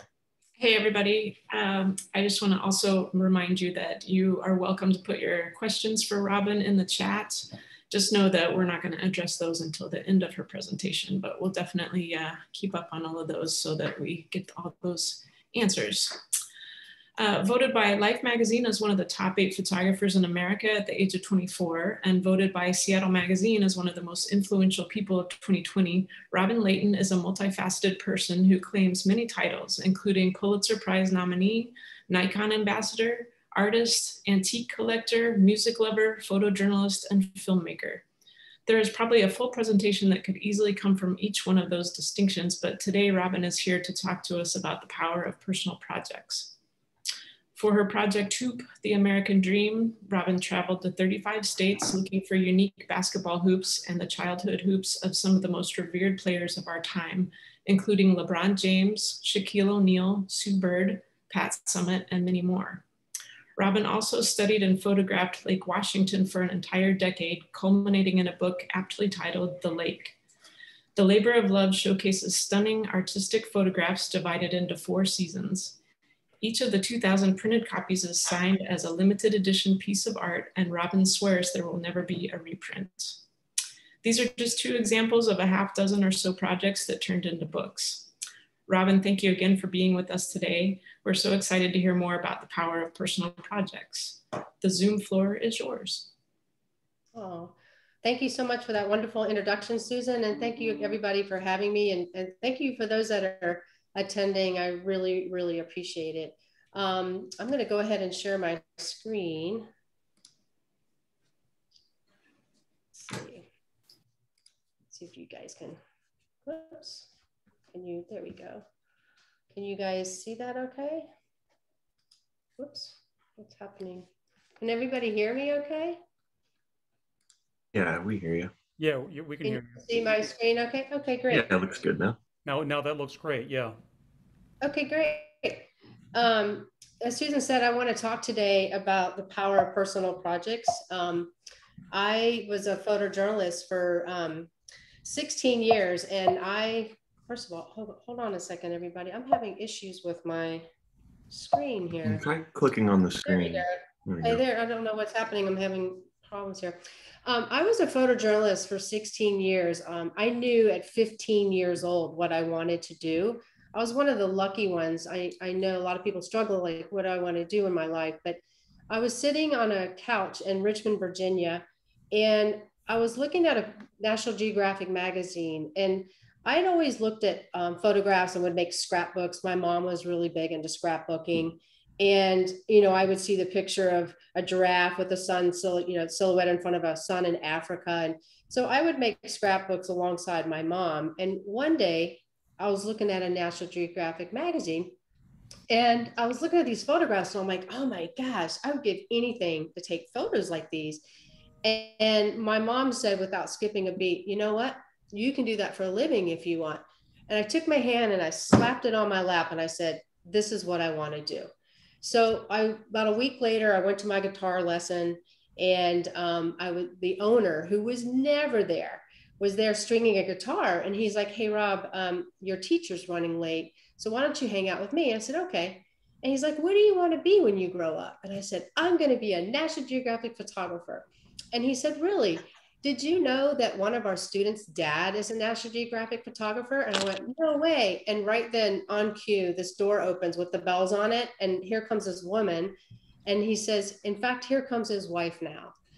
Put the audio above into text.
Hey, everybody. Um, I just want to also remind you that you are welcome to put your questions for Robin in the chat. Just know that we're not going to address those until the end of her presentation, but we'll definitely uh, keep up on all of those so that we get all those answers. Uh, voted by Life magazine as one of the top eight photographers in America at the age of 24, and voted by Seattle magazine as one of the most influential people of 2020, Robin Layton is a multifaceted person who claims many titles, including Pulitzer Prize nominee, Nikon ambassador, artist, antique collector, music lover, photojournalist, and filmmaker. There is probably a full presentation that could easily come from each one of those distinctions, but today Robin is here to talk to us about the power of personal projects. For her project Hoop, The American Dream, Robin traveled to 35 states looking for unique basketball hoops and the childhood hoops of some of the most revered players of our time, including LeBron James, Shaquille O'Neal, Sue Bird, Pat Summitt, and many more. Robin also studied and photographed Lake Washington for an entire decade, culminating in a book aptly titled The Lake. The Labor of Love showcases stunning artistic photographs divided into four seasons. Each of the 2,000 printed copies is signed as a limited edition piece of art, and Robin swears there will never be a reprint. These are just two examples of a half dozen or so projects that turned into books. Robin, thank you again for being with us today. We're so excited to hear more about the power of personal projects. The Zoom floor is yours. Oh, thank you so much for that wonderful introduction, Susan. And thank you everybody for having me. And, and thank you for those that are attending. I really, really appreciate it. Um, I'm going to go ahead and share my screen. Let's see. Let's see if you guys can, whoops. Can you, there we go. Can you guys see that okay? Whoops, what's happening? Can everybody hear me okay? Yeah, we hear you. Yeah, we can, can hear you. See my screen okay? Okay, great. Yeah, that looks good now. Now, now that looks great. Yeah. Okay, great. Um, as Susan said, I want to talk today about the power of personal projects. Um, I was a photojournalist for um, 16 years, and I, first of all, hold, hold on a second, everybody. I'm having issues with my screen here. Try clicking on the screen. There, there. Hey there, I don't know what's happening. I'm having problems here. Um, I was a photojournalist for 16 years. Um, I knew at 15 years old what I wanted to do. I was one of the lucky ones. I, I know a lot of people struggle, like, what do I want to do in my life? But I was sitting on a couch in Richmond, Virginia, and I was looking at a National Geographic magazine. And I had always looked at um, photographs and would make scrapbooks. My mom was really big into scrapbooking and you know i would see the picture of a giraffe with the sun so you know silhouette in front of a sun in africa and so i would make scrapbooks alongside my mom and one day i was looking at a national geographic magazine and i was looking at these photographs and i'm like oh my gosh i would give anything to take photos like these. And, and my mom said without skipping a beat you know what? You can do that for a living if you want. And i took my hand and i slapped it on my lap and i said this is what i want to do. So I about a week later, I went to my guitar lesson, and um, I was the owner who was never there was there stringing a guitar, and he's like, "Hey Rob, um, your teacher's running late, so why don't you hang out with me?" I said, "Okay." And he's like, "What do you want to be when you grow up?" And I said, "I'm going to be a National Geographic photographer." And he said, "Really?" did you know that one of our students' dad is a National Geographic photographer? And I went, no way. And right then on cue, this door opens with the bells on it. And here comes this woman. And he says, in fact, here comes his wife now.